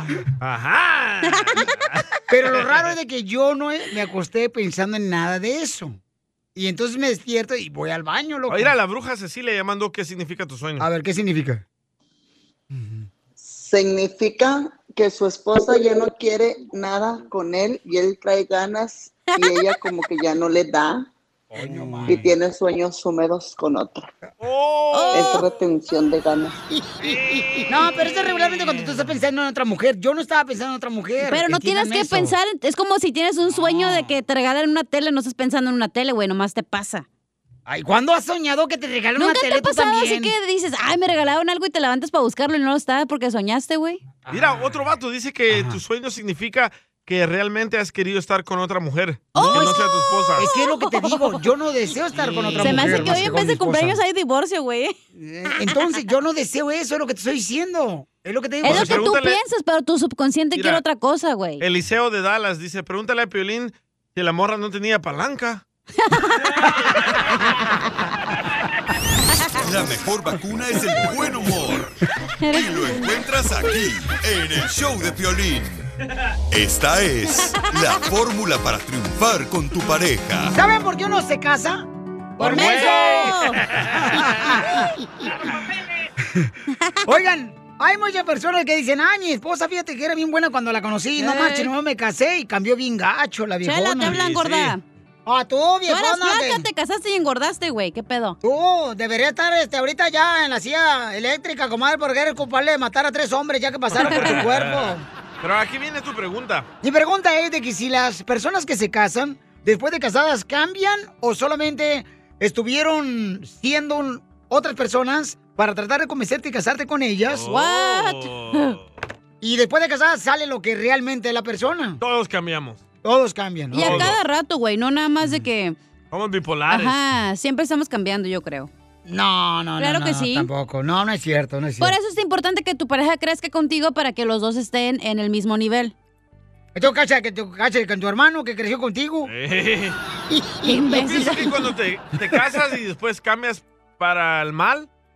Ajá. Pero lo raro es de que yo no me acosté pensando en nada de eso. Y entonces me despierto y voy al baño, loco. Mira, la bruja Cecilia ya mandó qué significa tu sueño. A ver, ¿qué significa? Significa que su esposa ya no quiere nada con él y él trae ganas y ella como que ya no le da y tiene sueños húmedos con otra. Es retención de ganas. No, pero eso es regularmente cuando tú estás pensando en otra mujer. Yo no estaba pensando en otra mujer. Pero no tienes que Entiendan eso. pensar, en- es como si tienes un sueño de que te regalan una tele, no estás pensando en una tele, güey, nomás te pasa. Ay, ¿cuándo has soñado que te regalan una ¿Nunca te tele ha tú pasado así también? que dices, ay, me regalaron algo y te levantas para buscarlo y no lo está porque soñaste, güey? Ah. Mira, otro vato dice que tu sueño significa que realmente has querido estar con otra mujer. ¡Oh! que no sea tu esposa. Es que es lo que te digo, yo no deseo estar con otra Se me mujer. hace que más hoy en con vez de mi esposa. Eh, cumpleaños hay divorcio, güey. Entonces, yo no deseo eso, es lo que te estoy diciendo. Es lo que te digo. Es lo que tú Pues pregúntale- piensas, pero tu subconsciente Mira. quiere otra cosa, güey. Eliseo de Dallas dice, pregúntale a Piolín si la morra no tenía palanca. La mejor vacuna es el buen humor. Y lo encuentras aquí, en el show de Piolín. Esta es la fórmula para triunfar con tu pareja. ¿Saben por qué uno se casa? ¡Por menso! Oigan, hay muchas personas que dicen, ay, mi esposa, fíjate que era bien buena cuando la conocí. No Ey. manches, no me casé y cambió bien gacho la Eh. Chela, viejona. te hablan, Sí, gorda. sí. Ah, tú, Tú eras viejona. flaca, te casaste y engordaste, güey, ¿qué pedo? Tú, debería estar este, ahorita ya en la silla eléctrica, comadre, porque eres culpable de matar a tres hombres ya que pasaron por tu cuerpo. Pero aquí viene tu pregunta. Mi pregunta es de que si las personas que se casan, después de casadas, cambian o solamente estuvieron siendo un- otras personas para tratar de convencerte y casarte con ellas. Oh. What? Y después de casadas sale lo que realmente es la persona. Todos cambiamos. Todos cambian. Y Mm. a cada rato, güey, no nada más de que, Somos bipolares. ajá, siempre estamos cambiando, yo creo. No, no, no, Claro no, que no, sí. tampoco. No, no es cierto, no es Por cierto. eso es importante que tu pareja crezca contigo para que los dos estén en el mismo nivel. Yo cacha que tu cacha con tu hermano que creció contigo. ¿Tú piensas Eh. que cuando te, te casas y después cambias para el mal